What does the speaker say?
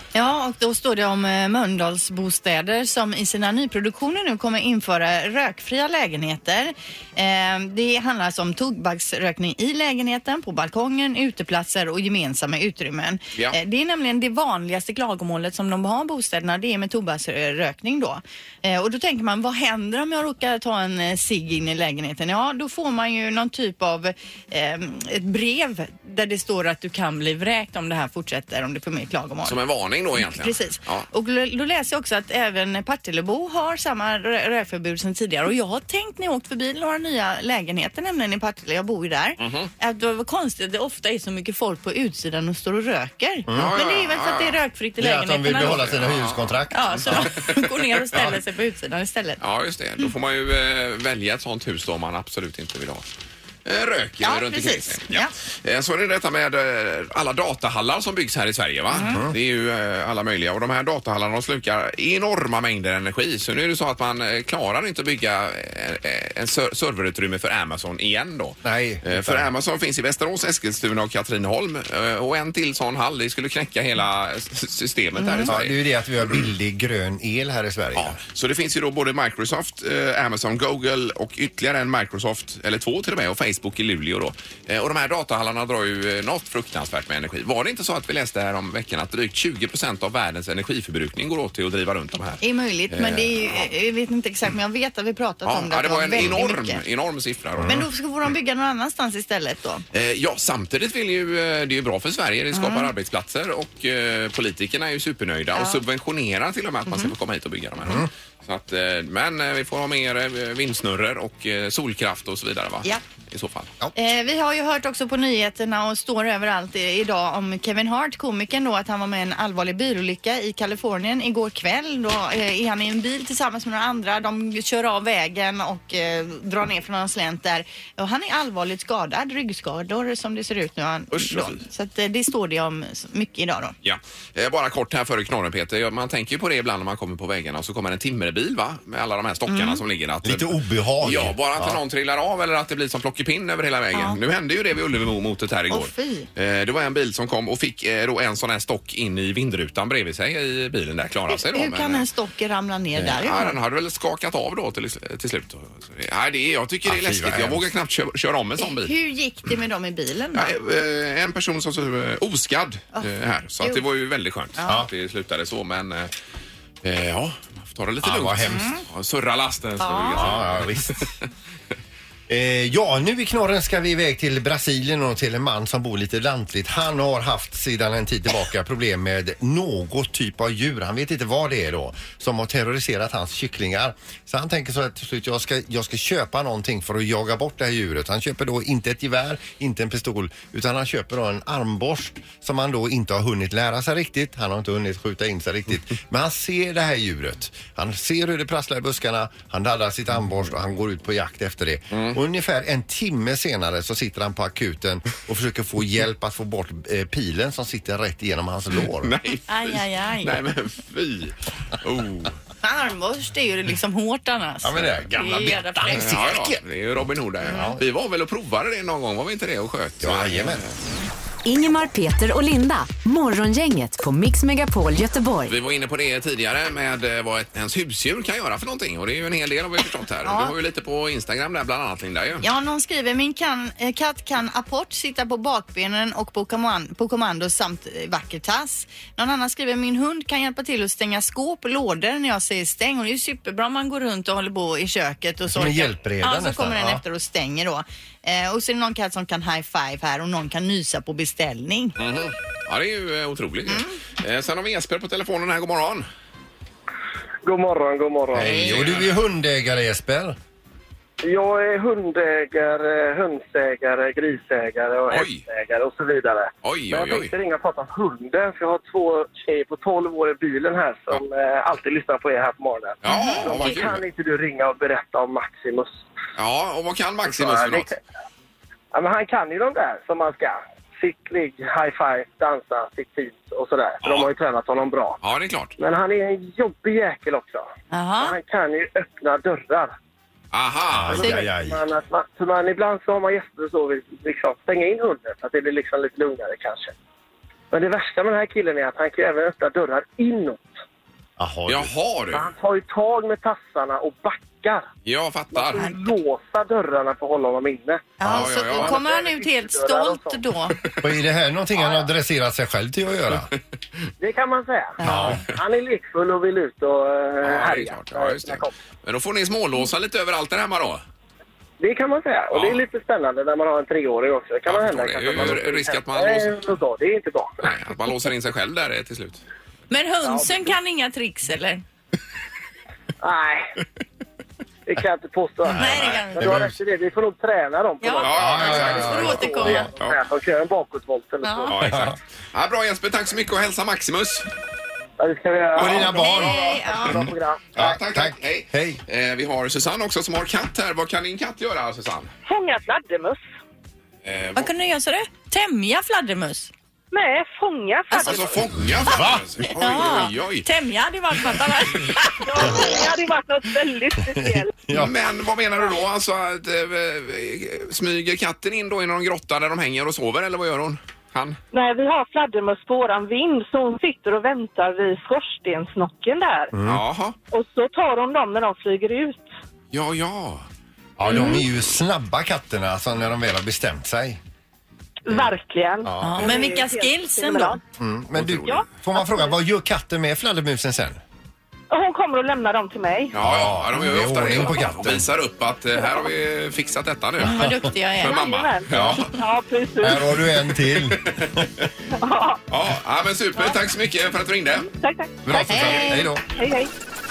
Ja, och då står det om eh, Mölndalsbostäder som i sina nyproduktioner nu kommer införa rökfria lägenheter. Eh, Det handlar alltså om tobaksrökning i lägenheten, på balkongen, uteplatser och gemensamma utrymmen. Ja. Eh, Det är nämligen det vanligaste klagomålet som de har i bostäderna, det är med tobaksrökning då. Eh, Och då tänker man, vad händer om jag råkar ta en eh, cigg in i lägenheten? Ja, då får man ju någon typ av eh, ett brev där det står att du kan bli vräkt om det här fortsätter, om du får mer klagomål. Som en varning då egentligen. Precis. Ja. Och l- då läser jag också att även Partillebo har samma rö- rökförbud sedan tidigare och jag har tänkt när jag åkt förbi några nya lägenheter nämligen i Partille, jag bor ju där, att det var konstigt att det ofta är så mycket folk på utsidan och står och röker. Mm. Ja, ja, Men det är väl ja, för att det är rökfritt i Det är att de vill lägenheterna. då. behålla sina hyreskontrakt. Ja, så de går ner och ställer sig på utsidan istället. Ja, just det. Då får man ju eh, välja ett sånt hus då om man absolut inte vill ha eh, rök Ja, runt omkring precis. sig. Eh, Så är det detta med eh, alla datahallar som byggs här i Sverige. Va? Mm. Det är ju eh, alla möjliga och de här datahallarna de slukar enorma mängder energi. Så nu är det så att man eh, klarar inte att bygga eh, eh, en ser- serverutrymme för Amazon igen då. Nej. Eh, För Amazon finns i Västerås, Eskilstuna och Katrineholm Eh, och en till sån hall, det skulle knäcka hela s- systemet här i Mm. Ja, Sverige. det är ju det att vi har billig grön el här i Sverige. Ja, så det finns ju då både Microsoft, eh, Amazon, Google och ytterligare en Microsoft, eller två till och med, och Facebook i Luleå då. Eh, och de här datahallarna drar ju eh, något fruktansvärt med energi. Var det inte så att vi läste här om veckan att drygt 20 procent av världens energiförbrukning går åt till att driva runt de här? Det är möjligt, men det är ju, jag vet inte exakt, men jag vet att vi pratat Eh. Ja, om det. ja, att det var en väldigt enorm, mycket. enorm siffra. Då. Men då ska- får de bygga någon annanstans istället då? Eh, Ja, samtidigt vill ju, eh, det är ju bra för Sverige, det skapar arbetsplatser och eh, politikerna är ju supernöjda och subventionerar till och med att man ska Mhm. få komma hit och bygga de Mm. här. Så att, eh, men eh, vi får ha mer eh, vindsnurror och eh, solkraft och så vidare va? Ja. I så fall. Eh, vi har ju hört också på nyheterna och står överallt i, idag om Kevin Hart, komikern då, att han var med i en allvarlig bilolycka i Kalifornien igår kväll. Då eh, är han i en bil tillsammans med några andra. De kör av vägen och eh, drar ner från någon slänt där. Och han är allvarligt skadad, ryggskador som det ser ut nu. Han, Usch, då. vad fint. Så att, eh, det står det om s- mycket idag då. Ja. Eh, Bara kort här före knorren Peter. Ja, Man tänker ju på det ibland när man kommer på vägarna och så kommer en timmerbil va? Med alla de här stockarna Mm. som ligger. Att, Lite obehag. Ja, bara att någon trillar av eller att det blir som plockepinn över hela vägen. Nu hände ju det vid Ullevi-motet här igår. fy. Eh, det var en bil som kom och fick eh, då en sån här stock in i vindrutan bredvid sig i bilen där. Klarade sig då. Hur men, kan eh, en stock ramla ner Ja, där? den hade väl skakat av då till, till slut. Så, det- Nej, det är, jag tycker det är Ja, fy, vad läskigt. Jag hemskt. vågar knappt köra, köra om en sån bil. Hur gick det med dem i bilen då? Ja, eh, En person som stod eh, oskadd eh, här. Så att det var ju väldigt skönt att det slutade så. Men eh, eh, ja, man får ta det lite Ja, lugnt. vad hemskt. Ja, Surra lasten. så- Ja, ja, visst. Eh, ja, nu i knorren ska vi iväg till Brasilien och till en man som bor lite lantligt. Han har haft sedan en tid tillbaka problem med något typ av djur, han vet inte vad det är då, som har terroriserat hans kycklingar. Så han tänker så att till slut, jag ska, jag ska köpa någonting för att jaga bort det här djuret. Han köper då inte ett gevär, inte en pistol, utan han köper då en armborst som han då inte har hunnit lära sig riktigt. Han har inte hunnit skjuta in sig riktigt. Men han ser det här djuret. Han ser hur det prasslar i buskarna, han laddar sitt armborst och han går ut på jakt efter det. Mm. Och ungefär en timme senare så sitter han på akuten och försöker få hjälp att få bort eh, pilen som sitter rätt igenom hans lår. Nej, fy. Aj, aj, aj. Nej, men fy. Oh. Armborst är ju liksom hårt annars. Ja, men det är gamla Det Mm. är jävla betan. fräckt. Ja, ja, det är ju Robin Hood där. Vi var väl och provade det någon gång, var vi inte det? Och sköt? Eh, Jajamän. Ingemar, Peter och Linda. Morgongänget på Mix Megapol Göteborg. Vi var inne på det tidigare med eh, vad ett, ens husdjur kan göra för någonting och det är ju en hel del har vi förstått här. Du har ju lite på Instagram där bland annat Linda ju. Ja, någon skriver min kan, eh, katt kan apport sitta på bakbenen och på, komman- på kommando samt eh, vacker tass. Någon annan skriver min hund kan hjälpa till att stänga skåp och lådor när jag säger stäng. Och det är ju superbra om man går runt och håller på i köket. Och så Som en hjälpreda Ja, så nästan, kommer den ja. efter och stänger då. Eh, och så är det någon katt som kan high five här och någon kan nysa på beställning. Mhm. Ja, det är ju eh, otroligt. Mm. Sen har vi Jesper på telefonen här, god morgon. God morgon, god morgon. Hej, och du är ju hundägare Jesper. Jag är hundägare, hönsägare, grisägare och Oj. hästägare och så vidare. Oj, Men jag oj, oj. tänkte ringa och prata om hunden, för jag har två tjejer på 12 år i bilen här som eh, alltid lyssnar på er här på morgonen. Ja, Så vad kan kul. inte du ringa och berätta om Maximus? Ja, och vad kan Maximus för Ja, det- något? Ja, men han kan ju de där som man ska. Sitt, ligg, high five, dansa, sitt fint och sådär. För Ja. de har ju tränat honom bra. Ja, det är klart. Men han är en jobbig jäkel också. Jaha. Han kan ju öppna dörrar. Aha, Aj, aj, aj. Alltså, Man, att man, för man, ibland så har man gäster och så vill liksom stänga in hunden så att det blir liksom lite lugnare kanske. Men det värsta med den här killen är att han kan ju även öppna dörrar inåt. Jaha, du. jaha du. Så han tar ju tag med tassarna och backar. Jag Och fattar. låsa dörrarna för att hålla honom inne. Ja, Ja, så ja, ja. kommer han ut helt stolt då. Och är det här någonting han har dresserat sig själv till att göra? Det kan man säga. Han är lekfull och vill ut och eh, Ja, det är härja. klart. Ja, just det. Men då får ni smålåsa lite överallt där hemma då. Det kan man säga. Och Ja. det är lite spännande när man har en treåring också. Det kan Ja, man jag hända. förstår det. kanske Hur- låter- risk att man Nej, låser- så då. Det är inte bra. Nej, att man låser in sig själv där eh, till slut. Men hönsen kan inga tricks eller? Nej. Det kan jag inte påstå. Nej, det kan Men inte. du har rätt i det. Vi får nog träna dem på Ja, något Ja, ja, ja, du ja, får ja. återkomma. sätt. Så här, De kör en bakåtvolt eller så. Ja, exakt. Ja, bra Jesper, tack så mycket och hälsa Maximus. Ja, det ska vi göra. Och dina barn? Hej, ja. Bra program. Ja, tack, tack. tack. Hej. Hej. Eh, vi har Susanne också som har katt här. Vad kan din katt göra, Susanne? Fånga fladdermus. Eh, Vad kunde du göra sa du? Tämja fladdermus? Nej, fånga fladdermus. Alltså fånga fladdermus? Oj, oj, oj. Tämja hade varit något annat. det hade varit något väldigt speciellt. Ja. Men vad menar du då? Alltså, att, eh, eh, smyger katten in då i någon grotta där de hänger och sover eller vad gör hon? Han? Nej, vi har fladdermus på våran vind så hon sitter och väntar vid skorstensnocken där. Mm. Jaha. Och så tar hon dem när de flyger ut. Ja, ja. Ja, Mm. de är ju snabba katterna alltså, när de väl har bestämt sig. Mm. Verkligen. Ja, men vilka skills ändå. Mm, Men du, får man fråga, vad gör katten med fladdermusen sen? Och hon kommer och lämnar dem till mig. Ja, ja. ja de gör Det ju är ofta det. ordning på katten. Och visar upp att eh, här har vi fixat detta nu. Vad duktig jag För är. mamma. Jajamän. Ja, Ja, precis. Här har du en till. Ja, ja. ja men super. Tack så mycket för att du ringde. tack, tack. Bra Susanne, hej då. Hej, hej.